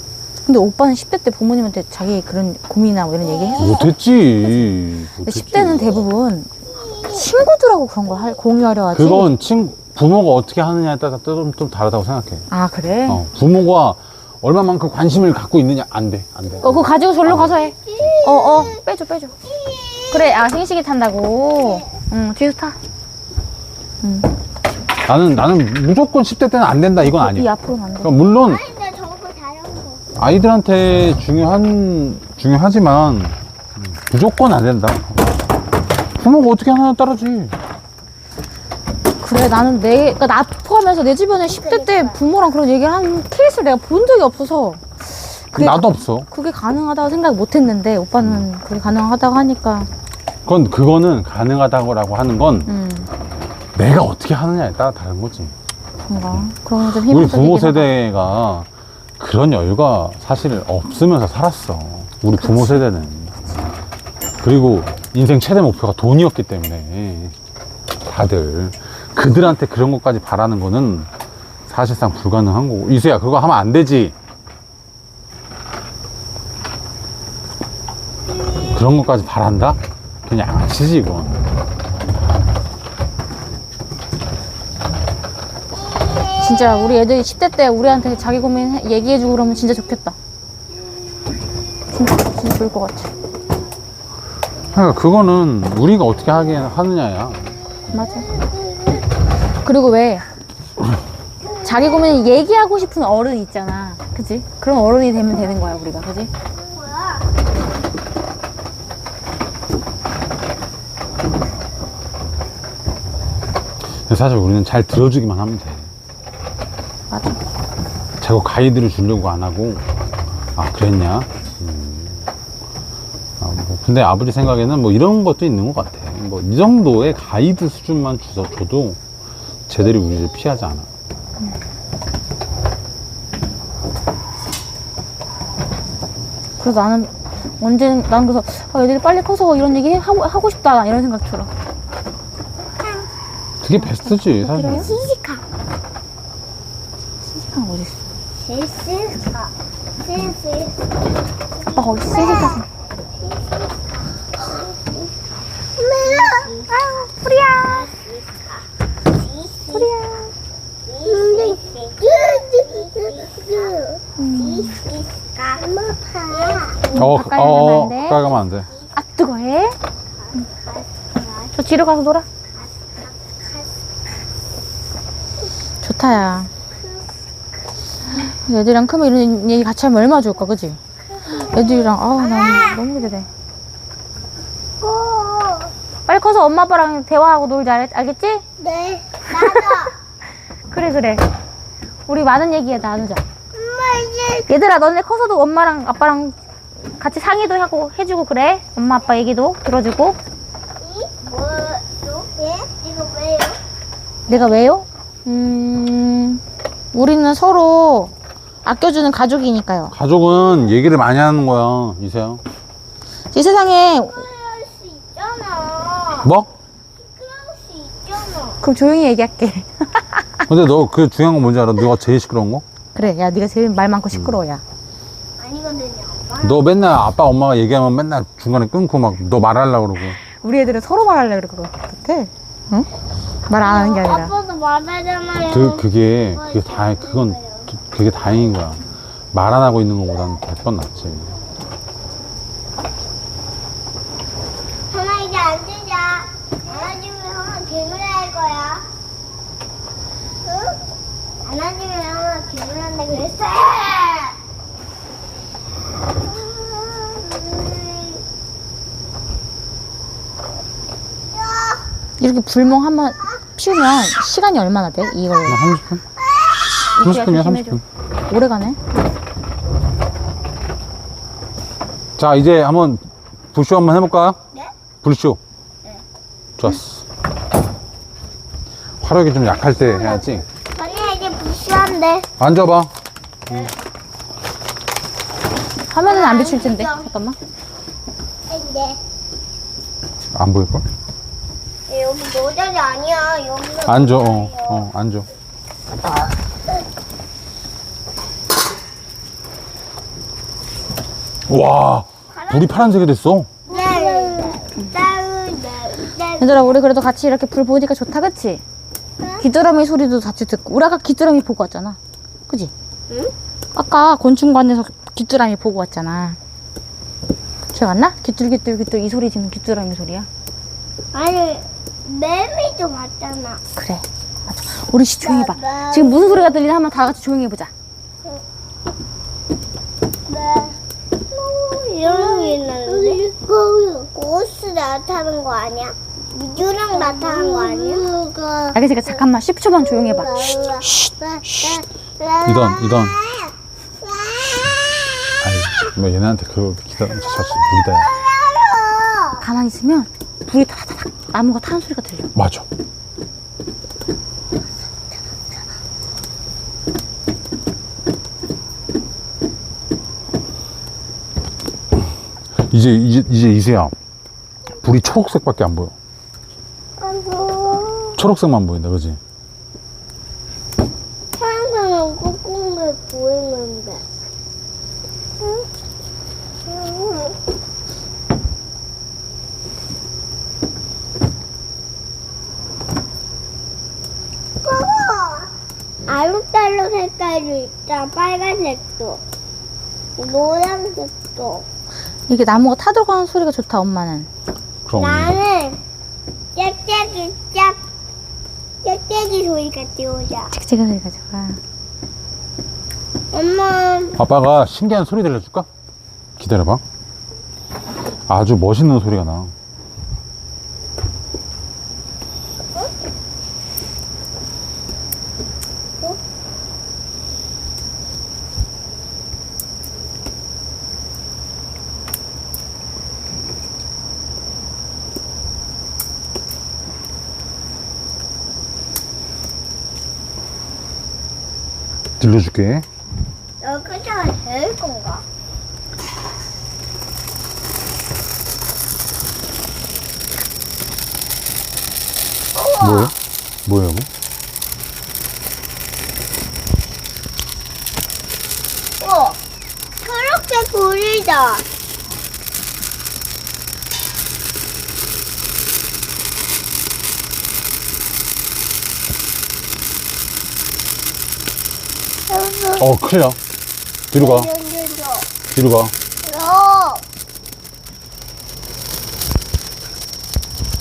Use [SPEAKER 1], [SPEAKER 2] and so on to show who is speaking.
[SPEAKER 1] 근데 오빠는 10대 때 부모님한테 자기 그런 고민이나 뭐 이런 얘기 했어?
[SPEAKER 2] 못했지.
[SPEAKER 1] 근데 10대는 대부분 친구들하고 그런 걸 할- 공유하려 하지.
[SPEAKER 2] 그건 친 부모가 어떻게 하느냐에 따라 좀, 좀 다르다고 생각해.
[SPEAKER 1] 아, 그래?
[SPEAKER 2] 어, 부모가 얼마만큼 관심을 갖고 있느냐 안 돼, 안 돼.
[SPEAKER 1] 어, 그거 가지고 절로 가서 해. 어, 어, 빼줘, 빼줘. 그래, 아, 생식이 탄다고. 응, 뒤에서 타.
[SPEAKER 2] 나는 나는 무조건 10대 때는 안 된다 이건
[SPEAKER 1] 이
[SPEAKER 2] 아니야.
[SPEAKER 1] 앞으로는 안 돼.
[SPEAKER 2] 그러니까 물론
[SPEAKER 3] 나 저거 잘한 거.
[SPEAKER 2] 아이들한테 중요한 중요하지만 음, 무조건 안 된다. 부모가 어떻게 하느냐에 따르지.
[SPEAKER 1] 그래, 나는 내, 그니까 나 포함해서 내 주변에 10대 때 부모랑 그런 얘기를 한 케이스를 내가 본 적이 없어서 그게,
[SPEAKER 2] 나도 없어.
[SPEAKER 1] 그게 가능하다고 생각 못 했는데 오빠는 그게 가능하다고 하니까
[SPEAKER 2] 그건 그거는 가능하다고 하는 건
[SPEAKER 1] 음
[SPEAKER 2] 내가 어떻게 하느냐에 따라 다른 거지.
[SPEAKER 1] 뭔가 그런 거좀
[SPEAKER 2] 우리
[SPEAKER 1] 희망적이긴
[SPEAKER 2] 부모
[SPEAKER 1] 하다.
[SPEAKER 2] 세대가 그런 여유가 사실 없으면서 살았어. 우리 부모 세대는. 그리고 인생 최대 목표가 돈이었기 때문에 다들 그들한테 그런 것까지 바라는 거는 사실상 불가능한 거고. 이수야, 그거 하면 안 되지. 그런 것까지 바란다? 그냥 양아치지, 이건.
[SPEAKER 1] 진짜 우리 애들이 10대 때 우리한테 자기 고민 해- 얘기해주고 그러면 진짜 좋겠다. 진짜, 진짜 좋을 것 같아.
[SPEAKER 2] 그러니까 그거는 우리가 어떻게 하게 하느냐야.
[SPEAKER 1] 맞아. 그리고 왜 자기 고민을 얘기하고 싶은 어른 있잖아. 그지? 그런 어른이 되면 되는 거야, 우리가. 그지?
[SPEAKER 2] 사실 우리는 잘 들어주기만 하면 돼. 자꾸 가이드를 주려고 안 하고, 아, 그랬냐? 음. 아, 뭐, 근데 아버지 생각에는 뭐 이런 것도 있는 것 같아. 뭐 이 정도의 가이드 수준만 주서 줘도 쟤들이 우리를 피하지 않아.
[SPEAKER 1] 그래서 나는 언제, 난 그래서 아, 애들이 빨리 커서 이런 얘기 하고, 하고 싶다. 이런 생각 들어.
[SPEAKER 2] 그게 베스트지, 사실.
[SPEAKER 3] 시시카.
[SPEAKER 1] 시시한 어디 있어? 아,
[SPEAKER 3] 뿌리야. 뿌리야. 봐.
[SPEAKER 2] 어,
[SPEAKER 1] 가까이
[SPEAKER 2] 어,
[SPEAKER 1] 가면
[SPEAKER 2] 어,
[SPEAKER 1] 안 돼?
[SPEAKER 2] 가까이 가면 안 돼.
[SPEAKER 1] 아, 뜨거해? 저 뒤로 가서 놀아. 좋다, 야. 애들이랑 크면 이런 얘기 같이 하면 얼마나 좋을까, 그지? 애들이랑, 아우, 난 너무 기대돼.
[SPEAKER 3] 오.
[SPEAKER 1] 빨리 커서 엄마 아빠랑 대화하고 놀자, 알- 알겠지?
[SPEAKER 3] 네. 나도.
[SPEAKER 1] 그래, 그래. 우리 많은 얘기 나누자.
[SPEAKER 3] 엄마 이제
[SPEAKER 1] 얘들아, 너네 커서도 엄마랑 아빠랑 같이 상의도 하고 해주고 그래? 엄마 아빠 얘기도 들어주고.
[SPEAKER 3] 이 뭐요? 예? 이거 왜요?
[SPEAKER 1] 내가 왜요? 음, 우리는 서로 아껴주는 가족이니까요.
[SPEAKER 2] 가족은 얘기를 많이 하는 거야, 이세요.
[SPEAKER 1] 이 세상에
[SPEAKER 3] 있잖아.
[SPEAKER 2] 뭐?
[SPEAKER 3] 그럴 수 있잖아.
[SPEAKER 1] 그럼 조용히 얘기할게.
[SPEAKER 2] 근데 너 그 중요한 건 뭔지 알아? 너가 제일 시끄러운 거?
[SPEAKER 1] 그래, 야, 네가 제일 말 많고 시끄러워야.
[SPEAKER 3] 아니거든요.
[SPEAKER 2] 너 맨날 아빠 엄마가 얘기하면 맨날 중간에 끊고 막 너 말하려고 그러고.
[SPEAKER 1] 우리 애들은 서로 말하려 그래 그거 같아. 응? 말 안 하는 게 아니라.
[SPEAKER 3] 아빠도 말하잖아요.
[SPEAKER 2] 그, 그게, 그게 다, 그건, 그게 다행인 거야. 말 안 하고 있는 것보다는 100번 낫지.
[SPEAKER 3] 하나 이제 앉으자. 안아주면 하나 괴물 할 거야. 응? 안아주면 하나 괴물 한다 그랬어.
[SPEAKER 1] 이렇게 불멍 한번 피우면 시간이 얼마나 돼? 이걸
[SPEAKER 2] 한 30분? 30분이야, 30분.
[SPEAKER 1] 오래 가네.
[SPEAKER 2] 자, 이제 한번 불쇼 한번 해볼까요?
[SPEAKER 3] 네?
[SPEAKER 2] 불쇼.
[SPEAKER 3] 네.
[SPEAKER 2] 좋았어. 화력이 좀 약할 때 해야지.
[SPEAKER 3] 언니 이제 부시한데.
[SPEAKER 2] 앉아봐.
[SPEAKER 1] 화면은 안 비칠 텐데. 잠깐만.
[SPEAKER 3] 네.
[SPEAKER 2] 안 보일걸?
[SPEAKER 3] 여기 너 자리 아니야. 여기.
[SPEAKER 2] 앉아, 어, 어, 앉아. 와, 불이 파란색이 됐어.
[SPEAKER 1] 얘들아, 우리 그래도 같이 이렇게 불 보니까 좋다, 그치? 귀뚜라미 소리도 같이 듣고. 우리 아까 귀뚜라미 보고 왔잖아. 그지?
[SPEAKER 3] 응?
[SPEAKER 1] 아까 곤충관에서 귀뚜라미 보고 왔잖아. 기억 안 나? 귀뚤귀뚤귀뚤 이 소리 지금 귀뚜라미 소리야.
[SPEAKER 3] 아니 매미도 봤잖아.
[SPEAKER 1] 그래. 맞아. 우리 씨 조용히 해봐. 지금 무슨 소리가 들리나 한번 다 같이 조용히 해보자.
[SPEAKER 3] 네. 이런 게 있는데? 고스 나타나는 거 아니야? 미주랑 나타나는 거 아니야?
[SPEAKER 1] 알겠으니까 잠깐만 10초만 조용히 해봐.
[SPEAKER 2] 이던, 이던. 뭐 얘네한테 그걸 기다려 저 자식 무리다야
[SPEAKER 1] 가만히 있으면 불이 타닥타닥 나무가 타는 소리가 들려.
[SPEAKER 2] 맞아 이제 이제 이제 이수야 불이 초록색밖에 안 보여
[SPEAKER 3] 아이고.
[SPEAKER 2] 초록색만 보인다 그지
[SPEAKER 3] 항상 꾹꾹 보이는데. 응? 응. 그거 알록달록 색깔도 있다. 빨간색도. 노란색도.
[SPEAKER 1] 이게 나무가 타들어가는 소리가 좋다 엄마는.
[SPEAKER 2] 그럼
[SPEAKER 3] 나는 짝짝이 짝 짝짝이 소리가 들려오자.
[SPEAKER 1] 칙칙한 소리가 좋아.
[SPEAKER 3] 엄마
[SPEAKER 2] 아빠가 신기한 소리 들려줄까? 기다려봐. 아주 멋있는 소리가 나. 들려줄게.
[SPEAKER 3] 여기가 제일 건가?
[SPEAKER 2] 뭐예요? 뭐예요?
[SPEAKER 3] 어, 초록색 불이다.
[SPEAKER 2] 어, 큰일 나. 뒤로 가. 뒤로 가.
[SPEAKER 3] 어,